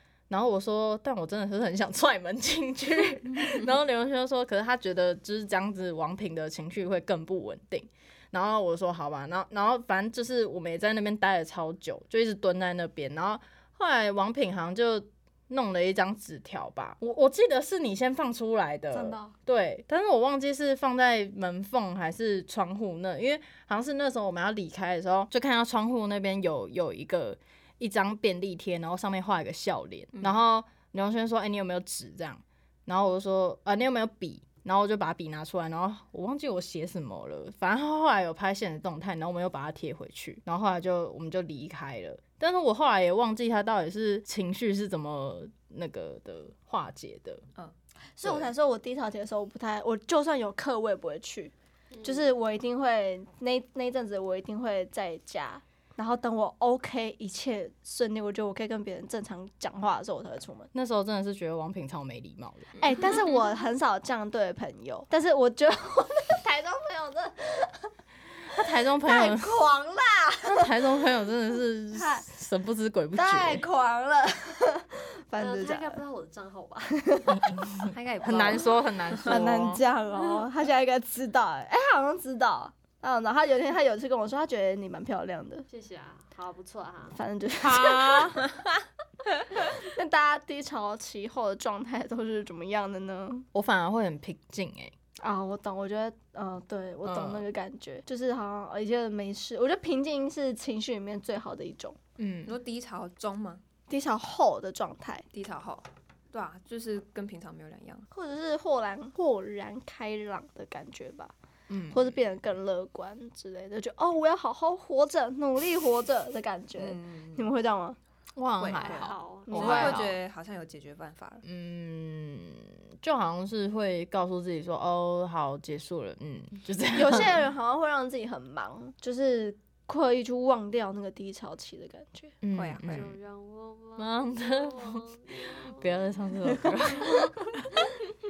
然后我说：“但我真的是很想踹门进去。” 然后梁轩就说：“可是他觉得就是这样子，王平的情绪会更不稳定。”然后我说：“好吧。”然后然后反正就是我们也在那边待了超久，就一直蹲在那边。然后后来王品好像就弄了一张纸条吧，我我记得是你先放出来的，真的哦对，但是我忘记是放在门缝还是窗户那，因为好像是那时候我们要离开的时候，就看到窗户那边有有一个一张便利贴，然后上面画一个笑脸，嗯然后刘轩说：“哎、你有没有纸？”这样，然后我就说：“啊，你有没有笔？”然后我就把笔拿出来，然后我忘记我写什么了，反正后来有拍现实动态，然后我们又把它贴回去，然后后来就我们就离开了。但是我后来也忘记他到底是情绪是怎么那个的化解的，所以我才说我低潮期的时候，我不太，我就算有课我也不会去，嗯就是我一定会那那一阵子我一定会在家，然后等我 OK 一切顺利，我觉得我可以跟别人正常讲话的时候，我才会出门。那时候真的是觉得王品超没礼貌的。哎、但是我很少这样对朋友，但是我觉得我那个台中朋友真的 他台中朋太友，狂了，他台中朋友真的是 太神不知鬼不觉。欸太狂了， 反正呃就这他应该样不。知道我的账号 吧？他应该也不知很道难吧，说，很难说，很难讲哦，他现在应该知道哎、哎、他好像知道，啊，然后他有一天他有一次跟我说，他觉得你蛮漂亮的，谢谢啊，好不错啊，反正就是好， 那大家低潮期后的状态都是怎么样的呢？我反而会很平静哎、啊，我懂，我觉得，呃，对我懂嗯那个感觉，就是好像呃一切没事。我觉得平静是情绪里面最好的一种，嗯你，说低潮中吗？低潮后的状态，低潮后，对啊，就是跟平常没有两样。或者是豁然豁然开朗的感觉吧，嗯或是变得更乐观之类的，就哦，我要好好活着，努力活着的感觉。嗯，你们会这样吗？ 我好像会还还好，好，你我我会还会好觉得好像有解决办法了。嗯，就好像是会告诉自己说，哦，好，结束了，嗯，就这样。有些 人好像会让自己很忙，就是刻意去忘掉那个低潮期的感觉。 嗯会啊会啊就嗯让我忙得不要再唱这 首歌了。